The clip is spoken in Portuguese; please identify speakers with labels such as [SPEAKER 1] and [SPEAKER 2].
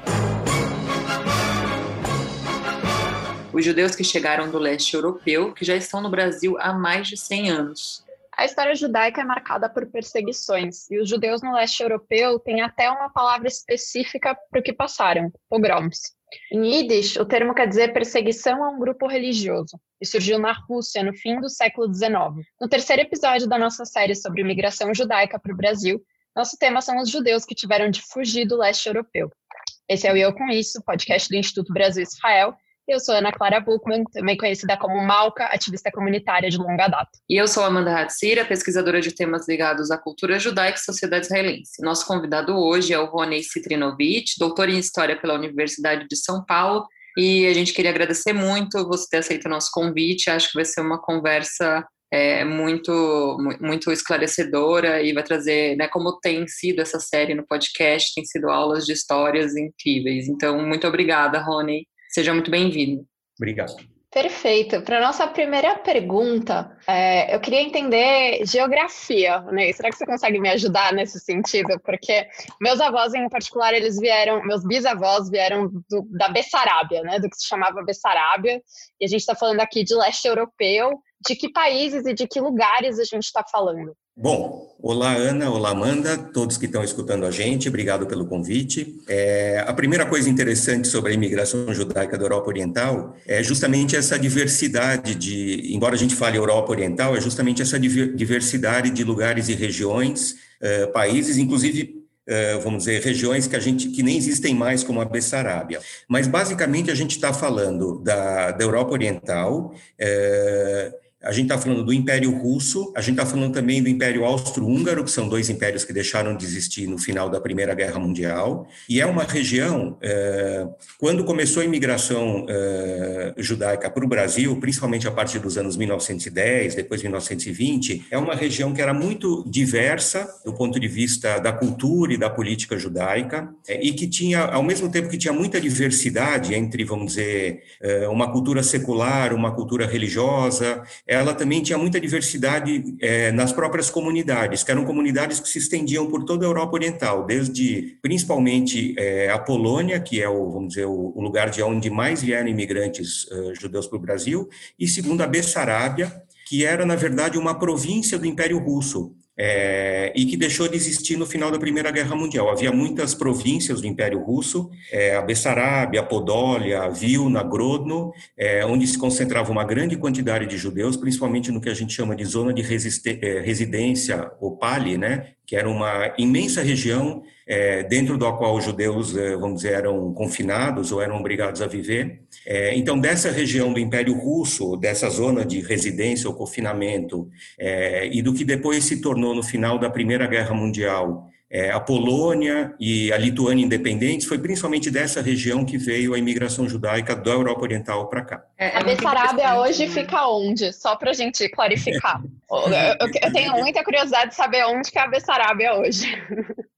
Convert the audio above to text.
[SPEAKER 1] Os judeus que chegaram do leste europeu, que já estão no Brasil há mais de 100 anos.
[SPEAKER 2] A história judaica é marcada por perseguições, e os judeus no leste europeu têm até uma palavra específica para o que passaram, pogroms. Em Yiddish, o termo quer dizer perseguição a um grupo religioso, e surgiu na Rússia no fim do século XIX. No terceiro episódio da nossa série sobre imigração judaica para o Brasil, nosso tema são os judeus que tiveram de fugir do leste europeu. Esse é o Eu Com Isso, podcast do Instituto Brasil Israel, eu sou Ana Clara Buchmann, também conhecida como Malca, ativista comunitária de longa data.
[SPEAKER 1] E eu sou Amanda Hatzira, pesquisadora de temas ligados à cultura judaica e sociedade israelense. Nosso convidado hoje é o Rony Citrinovich, doutor em História pela Universidade de São Paulo, e a gente queria agradecer muito você ter aceito o nosso convite. Acho que vai ser uma conversa é, muito, muito esclarecedora e vai trazer, né, como tem sido essa série no podcast, tem sido aulas de histórias incríveis. Então, muito obrigada, Rony. Seja muito bem-vindo.
[SPEAKER 3] Obrigado.
[SPEAKER 2] Perfeito. Para nossa primeira pergunta, é, eu queria entender geografia, né? Será que você consegue me ajudar nesse sentido? Porque meus avós, em particular, eles vieram, meus bisavós vieram do, da Bessarábia, né? Do que se chamava Bessarábia, e a gente está falando aqui de leste europeu. De que países e de que lugares a gente está falando?
[SPEAKER 3] Bom, olá Ana, olá Amanda, todos que estão escutando a gente, obrigado pelo convite. É, a primeira coisa interessante sobre a imigração judaica da Europa Oriental é justamente essa diversidade de, embora a gente fale Europa Oriental, é justamente essa diversidade de lugares e regiões, uh, países, inclusive Uh, vamos dizer, regiões que a gente que nem existem mais, como a Bessarábia. Mas basicamente a gente está falando da, da Europa Oriental. Uh, a gente está falando do Império Russo, a gente está falando também do Império Austro-Húngaro, que são dois impérios que deixaram de existir no final da Primeira Guerra Mundial, e é uma região, é, quando começou a imigração é, judaica para o Brasil, principalmente a partir dos anos 1910, depois 1920, é uma região que era muito diversa do ponto de vista da cultura e da política judaica, é, e que tinha, ao mesmo tempo que tinha muita diversidade entre, vamos dizer, uma cultura secular, uma cultura religiosa, ela também tinha muita diversidade é, nas próprias comunidades, que eram comunidades que se estendiam por toda a Europa Oriental, desde principalmente é, a Polônia, que é o, vamos dizer, o, lugar de onde mais vieram imigrantes uh, judeus para o Brasil, e segundo a Bessarábia, que era, na verdade, uma província do Império Russo, é, e que deixou de existir no final da Primeira Guerra Mundial. Havia muitas províncias do Império Russo, é, a Bessarabia, a Podólia, a Vilna, Grodno, é, onde se concentrava uma grande quantidade de judeus, principalmente no que a gente chama de zona de é, residência, ou PALI, né, que era uma imensa região é, dentro da qual os judeus, é, vamos dizer, eram confinados ou eram obrigados a viver. É, então, dessa região do Império Russo, dessa zona de residência ou confinamento, é, e do que depois se tornou no final da Primeira Guerra Mundial, é, a Polônia e a Lituânia independentes, foi principalmente dessa região que veio a imigração judaica da Europa Oriental para cá.
[SPEAKER 2] É, a Bessarabia hoje fica onde? Só para a gente clarificar. eu, eu, eu, tenho muita curiosidade de saber onde que é a Bessarabia hoje.